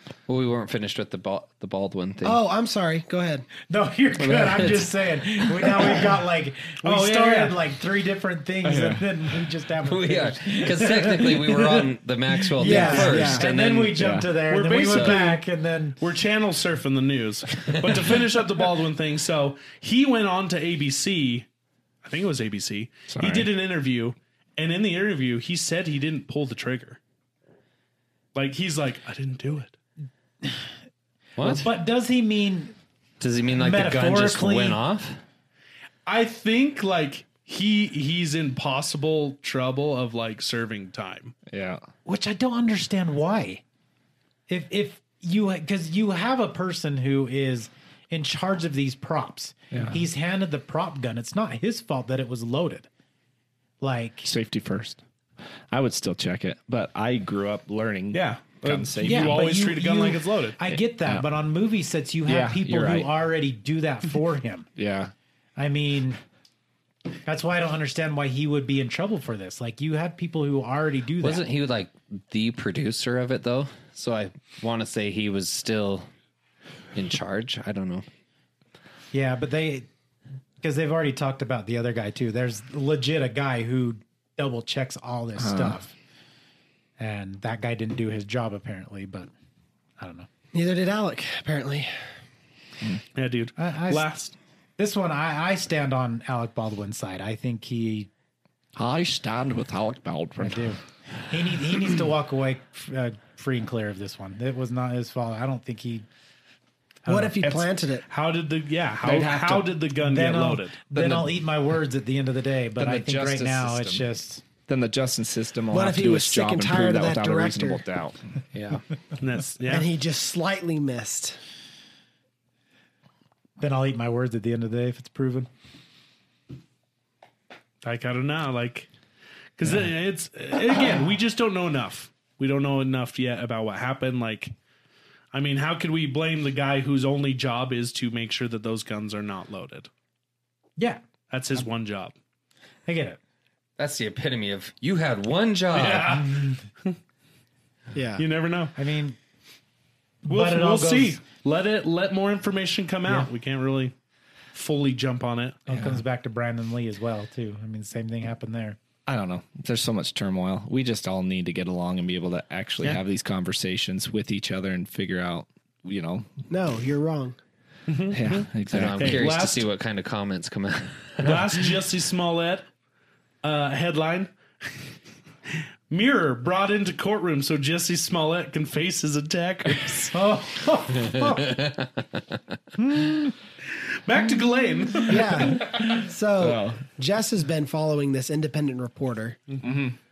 Well, we weren't finished with the bal- the Baldwin thing. Oh, I'm sorry. Go ahead. No, you're good. I'm just saying. We, now we've got like we Oh, yeah, started yeah. like three different things, and then we just haven't. we are finished. because technically we were on the Maxwell thing Yeah, first, yeah. And, then, we jumped yeah. to there. We're and then we went basically- back, and then We're channel surfing the news. But to finish up the Baldwin thing, so he went on to ABC. I think it was ABC. He did an interview, and in the interview, he said he didn't pull the trigger. Like he's like, I didn't do it. what But does he mean? does he mean? Like the gun just Metaphorically- went off? I think like he he's in possible trouble of like serving time. Yeah. Which I don't understand why. If if you because you have a person who is in charge of these props, he's handed the prop gun. It's not his fault that it was loaded. Like Safety first. I would still check it, but I grew up learning. Gun safety. You but always treat a gun like it's loaded. I get that, but on movie sets, you have Yeah, people who you're right. already do that for him. Yeah. I mean, that's why I don't understand why he would be in trouble for this. Like, you had people who already do that. Wasn't he like the producer of it though? So I want to say he was still in charge. I don't know. Yeah, but they because they've already talked about the other guy too. There's legit a guy who double checks all this stuff, and that guy didn't do his job apparently. But I don't know. Neither did Alec, apparently. Yeah, dude. I- I- Last. This one, I, I stand on Alec Baldwin's side. I think he I stand with Alec Baldwin. do. He need, he needs to walk away uh, free and clear of this one. It was not his fault. I don't think he. What if he planted it? How did the yeah? How They'd have how to- did the gun Then get I'll, loaded? then the- I'll eat my words at the end of the day. But Then I the think right justice now it's system. just Then the justice system will What have if to he do was its sick job and and tired prove of that that without a director? reasonable doubt. Yeah. And that's yeah. And he just slightly missed. then I'll eat my words at the end of the day if it's proven. like I don't know, like because it's again, we just don't know enough. We don't know enough yet about what happened. Like, I mean, how could we blame the guy whose only job is to make sure that those guns are not loaded? Yeah, That's his one job. I get it. That's the epitome of you had one job. Yeah. You never know. I mean, We'll, But it we'll all goes- see. Let it. Let more information come out. We can't really fully jump on it. It comes back to Brandon Lee as well, too. I mean, the same thing happened there. I don't know. There's so much turmoil. We just all need to get along and be able to actually have these conversations with each other and figure out, you know. No, you're wrong. Yeah, I don't know, I'm exactly. curious last- to see what kind of comments come out. Last Jesse Smollett uh, headline. Mirror brought into courtroom so Jesse Smollett can face his attackers. Oh, Back to Ghislaine. Yeah. So Jess has been following this independent reporter. Mm-hmm.